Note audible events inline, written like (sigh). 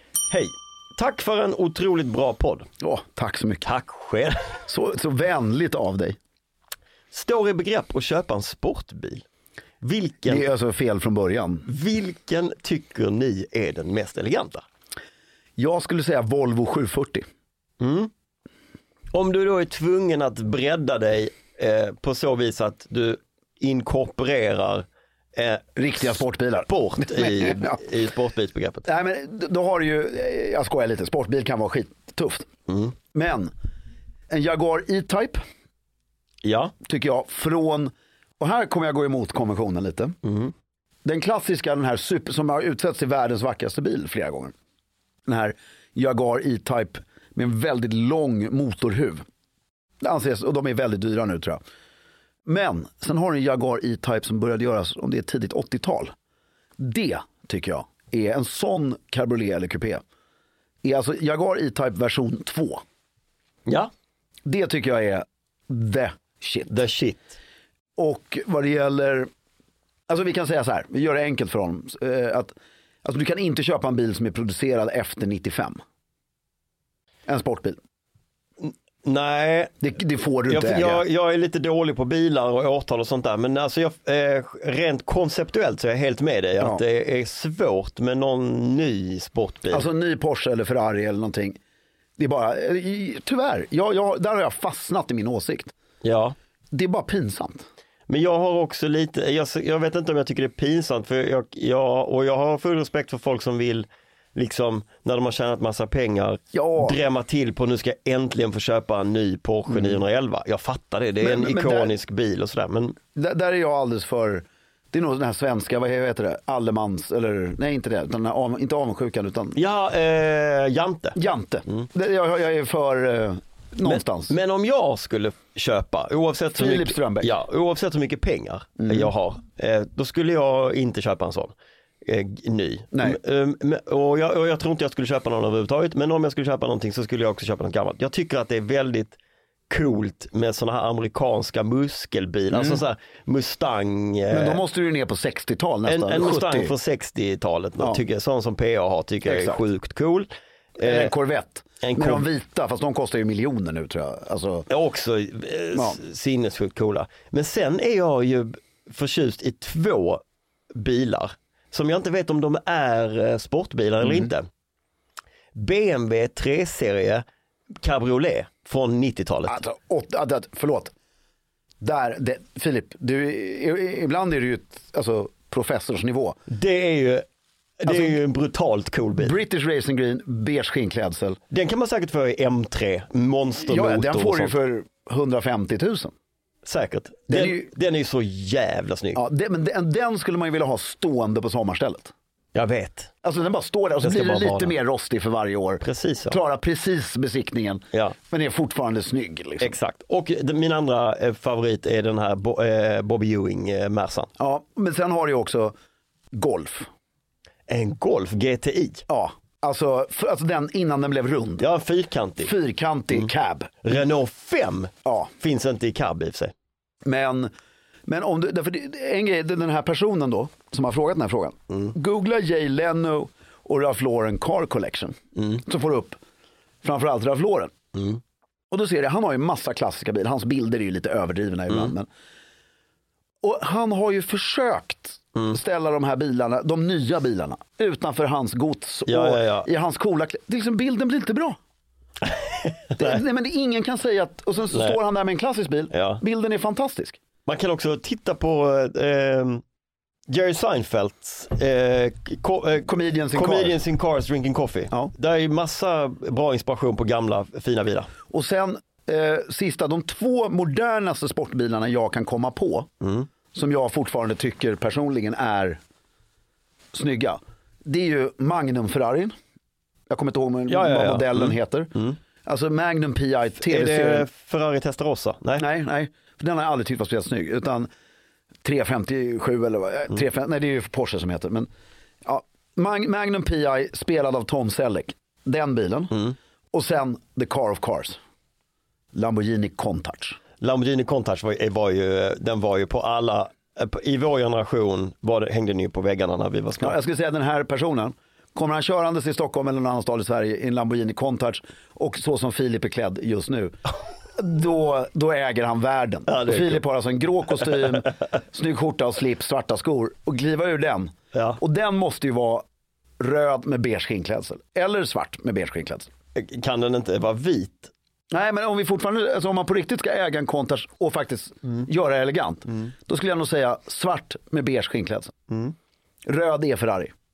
Hej, tack för en otroligt bra podd. Åh, tack så mycket. Tack själv. Så, så vänligt av dig. Står i begrepp att köpa en sportbil. Vilken, Det är alltså fel från början. vilken tycker ni är den mest eleganta? Jag skulle säga Volvo 740. Om du då är tvungen att bredda dig eh, på så vis att du inkorporerar eh, Riktiga sportbilar. sport i, (laughs) Ja. i sportbilsbegreppet. Nej, men då har du ju, eh, jag skojar lite, sportbil kan vara skittufft. Men en Jaguar E-Type Ja, tycker jag från, och här kommer jag gå emot konventionen lite. Den klassiska, den här super, som har utsetts till världens vackraste bil flera gånger. Den här Jaguar E-Type med en väldigt lång motorhuv. Det anses, och de är väldigt dyra nu tror jag. Men sen har du en Jaguar E-Type som började göras, om det är tidigt 80-tal. Det tycker jag är en sån cabriolet eller coupé. Är alltså Jaguar E-Type version 2. ja, Det tycker jag är the shit. the shit. Och vad det gäller, alltså vi kan säga så här, vi gör det enkelt för honom. Eh, Att, alltså du kan inte köpa en bil som är producerad efter 95. En sportbil. Nej, Det, det får du jag, inte äga. jag, jag är lite dålig på bilar och årtal och sånt där, men alltså jag, eh, rent konceptuellt så är jag helt med dig Ja. att det är svårt med någon ny sportbil. Alltså en ny Porsche eller Ferrari eller någonting. Det är bara, eh, i- tyvärr, jag, jag, där har jag fastnat i min åsikt. ja. Det är bara pinsamt. Men jag har också lite, jag, jag vet inte om jag tycker det är pinsamt för jag, jag, och jag har full respekt för folk som vill liksom när de har tjänat massa pengar Ja. Mm. drämma till på nu ska jag äntligen få köpa en ny Porsche 911. Jag fattar det, det är Men- en men- men där- ikonisk bil och sådär men Där, där är jag alldeles för, det är nog den här svenska, vad heter det, allemans, eller nej inte det, utan den här, av- inte avundsjukan utan ja, eh, Jante. Jante. Det- Jag, jag är för eh, Någonstans. Men om jag skulle köpa, oavsett hur, Filip Mm. mycket, Strömbäck. ja, oavsett hur mycket pengar jag har, eh, då skulle jag inte köpa en sån eh, g- ny. Nej. Mm, eh, men- och, jag, och jag tror inte jag skulle köpa någon överhuvudtaget, men om jag skulle köpa någonting så skulle jag också köpa något gammalt. Jag tycker att det är väldigt coolt med sådana här amerikanska muskelbilar, alltså så här Mustang. eh, Mm. Men då måste du ju ner på 60-tal en, nästan. en Mustang 70. från 60-talet, Ja. ja. tycker, sån som PA har, tycker jag är Exakt. sjukt cool. Eller Eh, en Corvette. en med de Corv- vita, fast de kostar ju miljoner nu tror jag. Alltså, är också eh, Ja. s- sinnessjukt coola. Men sen är jag ju förtjust i två bilar som jag inte vet om de är eh, sportbilar Mm. eller inte. BMW 3-serie cabriolet från 90-talet. alltså åt, att, att, förlåt. Där, det, Filip, du, i, i, ibland är du ju ett, alltså, professorsnivå. Det är ju det Alltså- är ju en brutalt cool bil. British Racing Green, beige skinnklädsel. Den kan man säkert få i M3, monstermotor Ja, den och får du ju sånt. för 150 000. Säkert. Den, är den, ju- är ju... så jävla snygg. Ja, det, men den, den skulle man ju vilja ha stående på sommarstället. Jag vet. Alltså den bara står där och så Den ska blir den bara lite vara där. mer rostig för varje år. Precis så. Klarar precis besiktningen, Ja. men är fortfarande snygg. Liksom. Exakt. Och d- min andra eh, favorit är den här Bo- eh, Bobby Ewing eh, Mercan. Ja, men sen har du ju också golf. En Golf GTI. Ja, alltså, för, alltså den innan den blev rund. Ja, en fyrkantig. Fyrkantig cab. Renault 5 Ja, finns inte i cab i och för sig. men, men om du, därför det, en grej, den här personen då som har frågat den här frågan. Googla Jay Leno och Ralph Lauren Car Collection. Så får du upp framförallt Ralph Lauren. Och då ser du, han har ju massa klassiska bilar. Hans bilder är ju lite överdrivna Mm. ibland. Men, och han har ju försökt Mm. ställa de här bilarna, de nya bilarna, utanför hans gods och Ja, ja, ja. i hans coola kläder. Liksom, bilden blir inte bra. (laughs) det, nej, men det, ingen kan säga att, och sen så Nej. står han där med en klassisk bil. Ja. Bilden är fantastisk. Man kan också titta på eh, eh, Jerry Seinfelds eh, ko- eh, Comedians in Comedians in Cars Drinking Coffee. Ja. Där är ju massa bra inspiration på gamla fina bilar. Och sen eh, sista, de två modernaste sportbilarna jag kan komma på, Mm. som jag fortfarande tycker personligen är snygga. Det är ju Magnum Ferrarin. Jag kommer inte ihåg men- Ja, ja, vad ja. modellen Mm. heter. Alltså Magnum Pi Är det tv-serien. Ferrari Testarossa? Nej. Nej, nej. För den har jag aldrig tyckt var speciellt snygg. Utan 357 eller vad, eh, 35, nej det är ju Porsche som heter. Men, ja, Mag- Magnum Pi spelad av Tom Selleck. Den bilen. Och sen The Car of Cars. Lamborghini Countach. Lamborghini Countach var, eh, var ju, den var ju på alla, i vår generation var det, hängde den ju på väggarna när vi var små. Ja, jag skulle säga den här personen. Kommer han körandes i Stockholm eller någon annanstans i Sverige i en Lamborghini Countach och så som Filip är klädd just (laughs) nu. Då, då äger han världen. Ja, det är Filip har alltså en grå (laughs) kostym, snygg skjorta och slips, svarta skor. Och kliva ur den. Ja. Och den måste ju vara röd med beige skinnklädsel. Eller svart med beige skinnklädsel. Kan den inte vara vit? Nej men om vi fortfarande, alltså om man på riktigt ska äga en Countach och faktiskt Mm. göra det elegant. Då skulle jag nog säga svart med beige skinnklädsel. Mm. Röd är Ferrari.